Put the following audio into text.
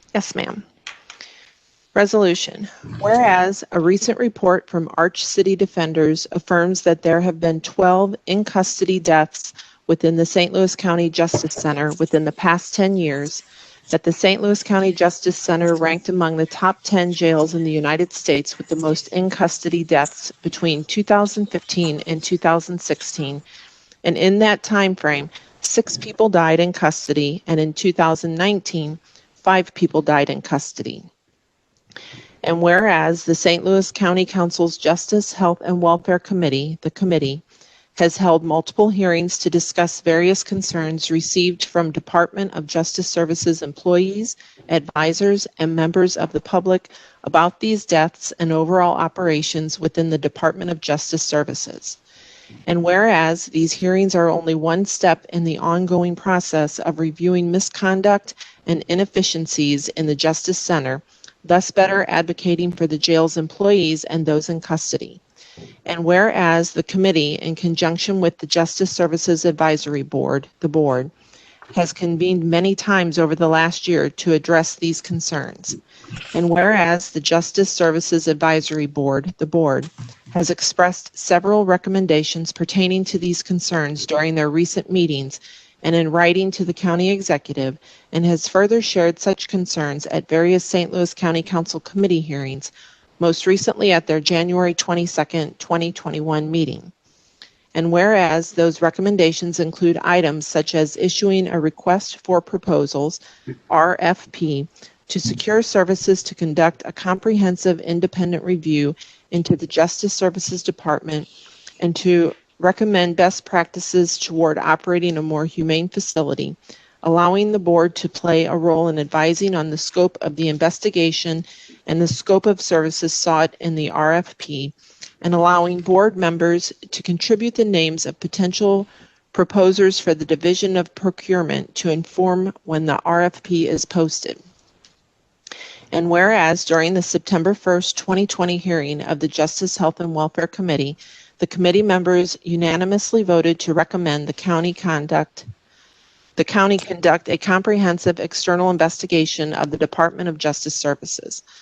Yes, ma'am. Resolution. Whereas a recent report from Arch City Defenders affirms that there have been 12 in-custody deaths within the St. Louis County Justice Center within the past 10 years, that the St. Louis County Justice Center ranked among the top 10 jails in the United States with the most in-custody deaths between 2015 and 2016, and in that time frame, six people died in custody, and in 2019, five people died in custody. And whereas the St. Louis County Council's Justice, Health, and Welfare Committee, the committee, has held multiple hearings to discuss various concerns received from Department of Justice Services employees, advisors, and members of the public about these deaths and overall operations within the Department of Justice Services. And whereas these hearings are only one step in the ongoing process of reviewing misconduct and inefficiencies in the Justice Center, thus better advocating for the jail's employees and those in custody. And whereas the committee, in conjunction with the Justice Services Advisory Board, the board, has convened many times over the last year to address these concerns. And whereas the Justice Services Advisory Board, the board, has expressed several recommendations pertaining to these concerns during their recent meetings and in writing to the county executive, and has further shared such concerns at various St. Louis County Council committee hearings, most recently at their January 22, 2021 meeting. And whereas those recommendations include items such as issuing a request for proposals, RFP, to secure services to conduct a comprehensive independent review into the Justice Services Department and to recommend best practices toward operating a more humane facility, allowing the board to play a role in advising on the scope of the investigation and the scope of services sought in the RFP, and allowing board members to contribute the names of potential proposers for the Division of Procurement to inform when the RFP is posted. And whereas during the September 1st, 2020 hearing of the Justice, Health, and Welfare Committee, the committee members unanimously voted to recommend the county conduct, the county conduct a comprehensive external investigation of the Department of Justice Services.